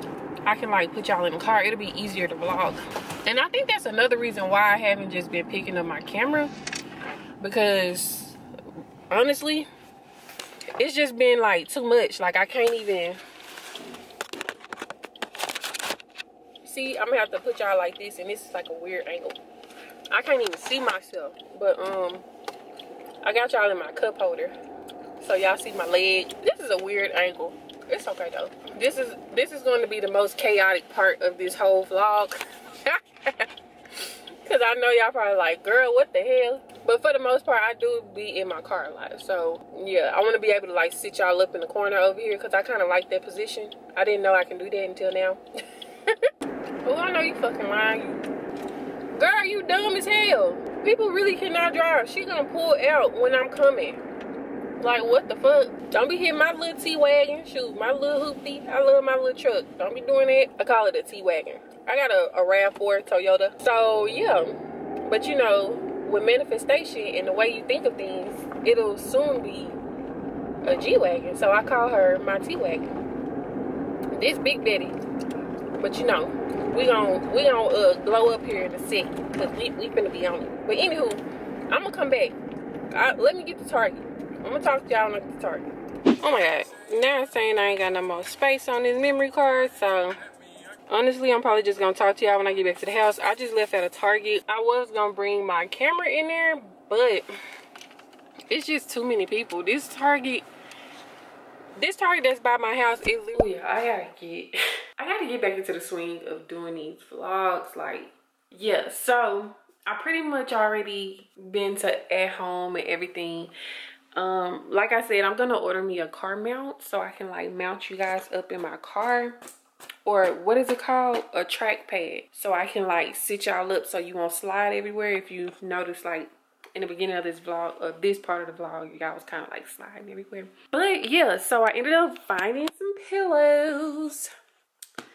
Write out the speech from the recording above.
i can like put y'all in the car. It'll be easier to vlog. And i think that's another reason why i haven't just been picking up my camera because honestly it's just been like too much. Like i can't even see, I'm gonna have to put y'all like this, and this is like a weird angle. I can't even see myself, but um, I got y'all in my cup holder, so y'all see my leg. This is a weird angle. It's okay though. This is this is going to be the most chaotic part of this whole vlog. Cause I know y'all probably like, girl, what the hell? But for the most part, I do be in my car a lot. So yeah, I want to be able to like sit y'all up in the corner over here because I kind of like that position. I didn't know I can do that until now. Oh, I know you fucking lying. Girl, you dumb as hell. People really cannot drive. She gonna pull out when I'm coming. Like, what the fuck? Don't be hitting my little T-Wagon. Shoot, my little hoopty. I love my little truck. Don't be doing that. I call it a T-Wagon. I got a, a RAV4 Toyota. So, yeah. But, you know, with manifestation and the way you think of things, it'll soon be a G-Wagon. So, I call her my T-Wagon. This Big Betty. But, you know, we gon' we gon' uh glow up here in a second because we we finna be on it. But anywho, I'm gonna come back. I, let me get the target. I'm gonna talk to y'all when I get the target. Oh my god. Now it's saying I ain't got no more space on this memory card, so honestly I'm probably just gonna talk to y'all when I get back to the house. I just left at a Target. I was gonna bring my camera in there, but it's just too many people. This Target this Target that's by my house is literally I gotta get I gotta get back into the swing of doing these vlogs like yeah so I pretty much already been to at home and everything Um, like I said, I'm gonna order me a car mount so I can like mount you guys up in my car. Or what is it called? A track pad. So I can like sit y'all up so you won't slide everywhere. If you notice like in the beginning of this vlog, of this part of the vlog, y'all was kind of like sliding everywhere. But yeah, so I ended up finding some pillows.